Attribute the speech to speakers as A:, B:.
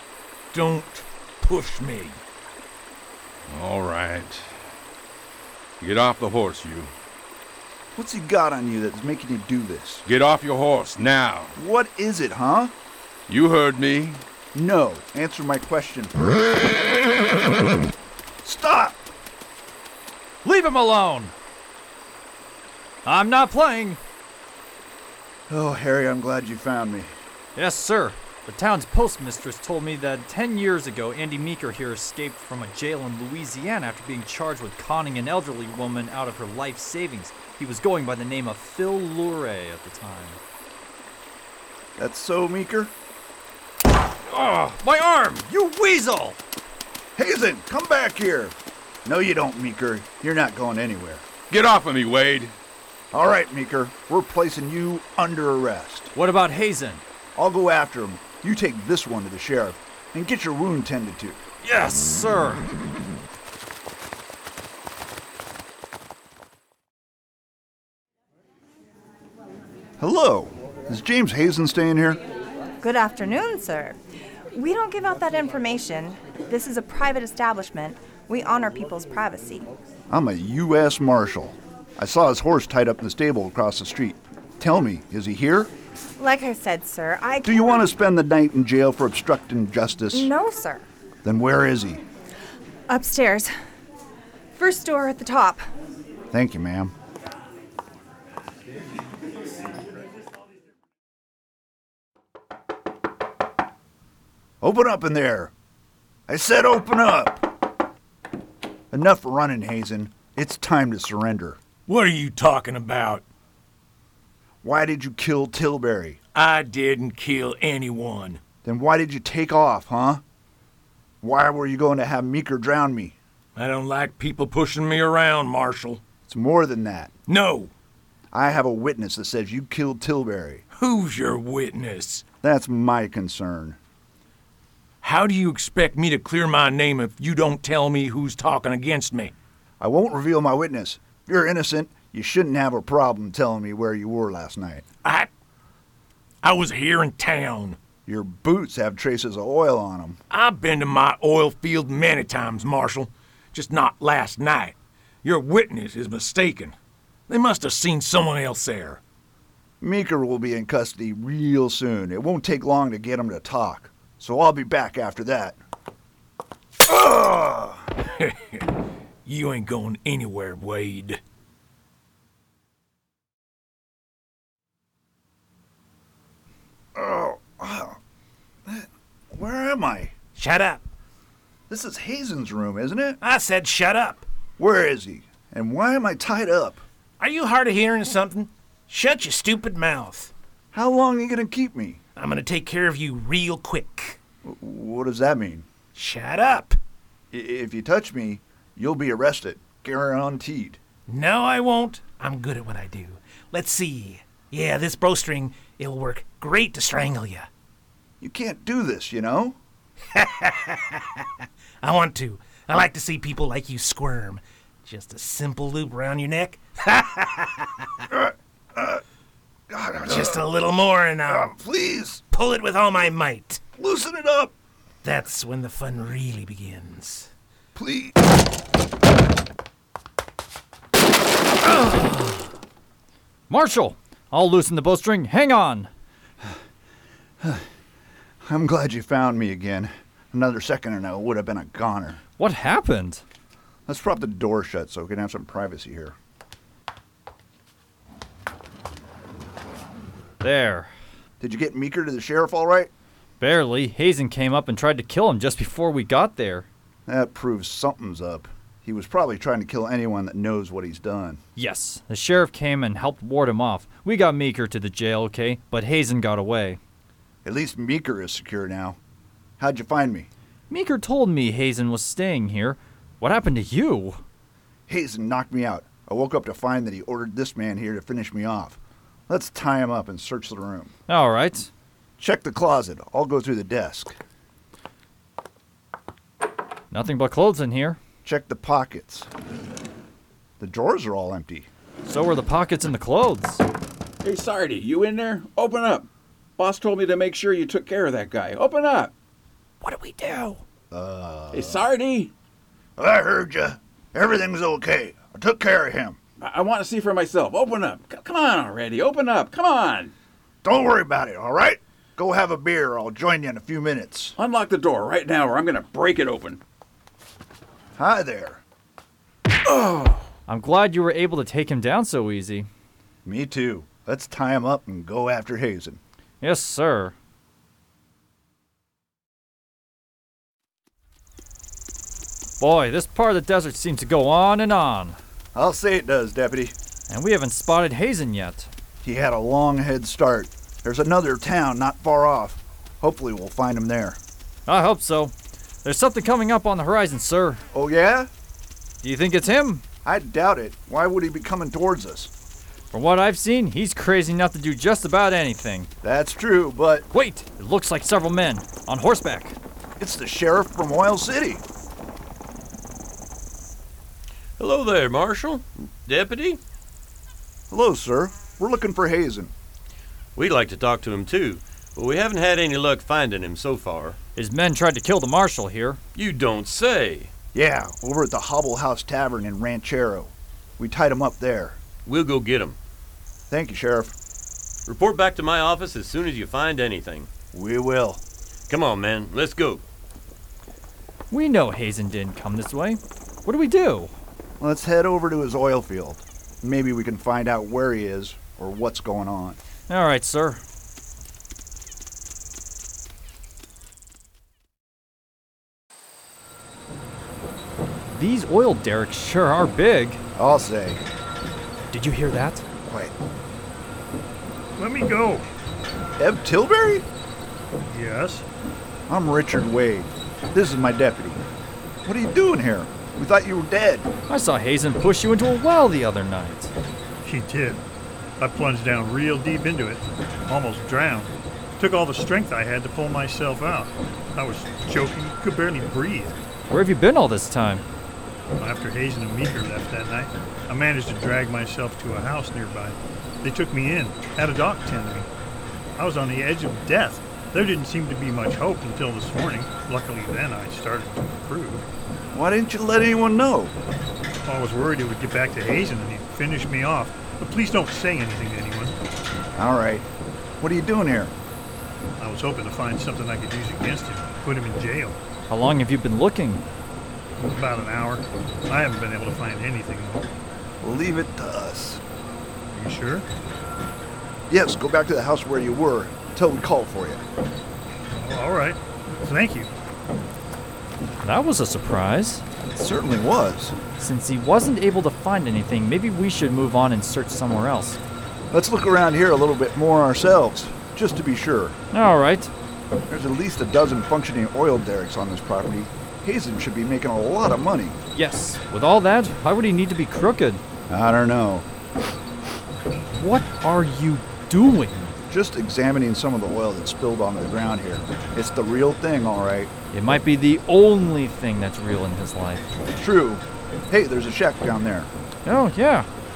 A: Don't push me.
B: All right. Get off the horse, you.
C: What's he got on you that's making you do this?
B: Get off your horse now.
C: What is it, huh?
B: You heard me.
C: No. Answer my question. Stop!
D: Leave him alone! I'm not playing!
C: Oh, Harry, I'm glad you found me.
D: Yes, sir. The town's postmistress told me that 10 years ago, Andy Meeker here escaped from a jail in Louisiana after being charged with conning an elderly woman out of her life savings. He was going by the name of Phil Lure at the time.
C: That's so, Meeker.
D: My arm! You weasel!
C: Hazen, come back here! No, you don't, Meeker. You're not going anywhere.
B: Get off of me, Wade.
C: All right, Meeker, we're placing you under arrest.
D: What about Hazen?
C: I'll go after him. You take this one to the sheriff and get your wound tended to.
D: Yes, sir!
C: Hello. Is James Hazen staying here?
E: Good afternoon, sir. We don't give out that information. This is a private establishment. We honor people's privacy.
C: I'm a U.S. Marshal. I saw his horse tied up in the stable across the street. Tell me, is he here?
E: Like I said, sir, I.
C: Do you want to spend the night in jail for obstructing justice?
E: No, sir.
C: Then where is he?
E: Upstairs. First door at the top.
C: Thank you, ma'am. Open up in there. I said open up. Enough running, Hazen. It's time to surrender.
A: What are you talking about?
C: Why did you kill Tilbury?
A: I didn't kill anyone.
C: Then why did you take off, huh? Why were you going to have Meeker drown me?
A: I don't like people pushing me around, Marshal.
C: It's more than that.
A: No.
C: I have a witness that says you killed Tilbury.
A: Who's your witness?
C: That's my concern.
A: How do you expect me to clear my name if you don't tell me who's talking against me?
C: I won't reveal my witness. You're innocent. You shouldn't have a problem telling me where you were last night.
A: I. I was here in town.
C: Your boots have traces of oil on them.
A: I've been to my oil field many times, Marshal. Just not last night. Your witness is mistaken. They must have seen someone else there.
C: Meeker will be in custody real soon. It won't take long to get him to talk. So I'll be back after that.
A: You ain't going anywhere, Wade.
C: Where am I?
F: Shut up.
C: This is Hazen's room, isn't it?
F: I said shut up.
C: Where is he? And why am I tied up?
F: Are you hard of hearing or something? Shut your stupid mouth.
C: How long are you going to keep me?
F: I'm going to take care of you real quick.
C: What does that mean?
F: Shut up.
C: I- If you touch me, you'll be arrested. Guaranteed.
F: No, I won't. I'm good at what I do. Let's see. Yeah, this bowstring, it'll work great to strangle you.
C: You can't do this, you know?
F: I want to. I like to see people like you squirm. Just a simple loop around your neck. Just a little more, and I'll
C: Please,
F: pull it with all my might.
C: loosen it up.
F: That's when the fun really begins.
C: Please.
D: Marshal! I'll loosen the bowstring. Hang on!
C: I'm glad you found me again. Another second and I would have been a goner.
D: What happened?
C: Let's prop the door shut so we can have some privacy here.
D: There.
C: Did you get Meeker to the sheriff all right?
D: Barely. Hazen came up and tried to kill him just before we got there.
C: That proves something's up. He was probably trying to kill anyone that knows what he's done.
D: Yes, the sheriff came and helped ward him off. We got Meeker to the jail, okay, but Hazen got away.
C: At least Meeker is secure now. How'd you find me?
D: Meeker told me Hazen was staying here. What happened to you?
C: Hazen knocked me out. I woke up to find that he ordered this man here to finish me off. Let's tie him up and search the room.
D: All right.
C: Check the closet. I'll go through the desk.
D: Nothing but clothes in here.
C: Check the pockets. The drawers are all empty.
D: So were the pockets in the clothes.
G: Hey, Sardi, you in there? Open up. Boss told me to make sure you took care of that guy. Open up.
F: What do we do?
G: Hey, Sardi,
C: I heard you. Everything's okay. I took care of him.
G: I, I want to see for myself. Open up. C- come on already. Open up. Come on.
C: Don't worry about it, all right? Go have a beer. I'll join you in a few minutes.
G: Unlock the door right now, or I'm going to break it open.
C: Hi there.
D: I'm glad you were able to take him down so easy.
C: Me too. Let's tie him up and go after Hazen.
D: Yes, sir. Boy, this part of the desert seems to go on and on,
C: I'll say it does, Deputy.
D: and we haven't spotted Hazen yet.
C: He had a long head start. There's another town not far off. Hopefully, we'll find him there.
D: I hope so. There's something coming up on the horizon, sir.
C: Oh, yeah?
D: Do you think it's him?
C: I doubt it. Why would he be coming towards us?
D: From what I've seen, he's crazy enough to do just about anything.
C: That's true, but
D: Wait, it looks like several men on horseback.
C: it's the sheriff from Oil City.
H: Hello there, Marshal. Deputy?
C: Hello, sir. We're looking for Hazen.
H: We'd like to talk to him, too, but we haven't had any luck finding him so far.
D: His men tried to kill the marshal here.
H: You don't say.
C: Yeah, over at the Hobble House Tavern in Ranchero. We tied him up there.
H: We'll go get him.
C: Thank you, Sheriff.
H: Report back to my office as soon as you find anything.
C: We will.
H: Come on, man. Let's go.
D: We know Hazen didn't come this way. What do we do?
C: Let's head over to his oil field. Maybe we can find out where he is or what's going on.
D: All right, sir. These oil derricks sure are big.
C: I'll say.
D: Did you hear that?
C: Wait,
I: Let me go.
C: Ev Tilbury?
I: Yes.
C: I'm Richard Wade. This is my deputy. What are you doing here? We thought you were dead.
D: I saw Hazen push you into a well the other night.
I: She did. I plunged down real deep into it, almost drowned. Took took all the strength I had to pull myself out. I was choking, could barely breathe.
D: Where have you been all this time?
I: After Hazen and Meeker left that night, I managed to drag myself to a house nearby. They took me in, had a doc tend me. I was on the edge of death. There didn't seem to be much hope until this morning. Luckily, then I started to improve.
C: Why didn't you let anyone know?
I: I was worried it would get back to Hazen and he'd finish me off. But please don't say anything to anyone.
C: All right. What are you doing here?
I: I was hoping to find something I could use against him, put him in jail.
D: How long have you been looking?
I: About an hour. I haven't been able to find anything.
C: Leave it to us.
I: You sure?
C: Yes, go back to the house where you were until we call for you.
I: Well, all right. Thank you.
D: That was a surprise.
C: It certainly was.
D: Since he wasn't able to find anything, maybe we should move on and search somewhere else.
C: Let's look around here a little bit more ourselves, just to be sure.
D: All right.
C: There's at least a dozen functioning oil derricks on this property. Hazen should be making a lot of money.
D: Yes, with all that, why would he need to be crooked?
C: I don't know.
D: What are you doing?
C: Just examining some of the oil that's spilled onto the ground here. It's the real thing, all right.
D: It might be the only thing that's real in his life.
C: True. Hey, there's a shack down there.
D: Oh, yeah.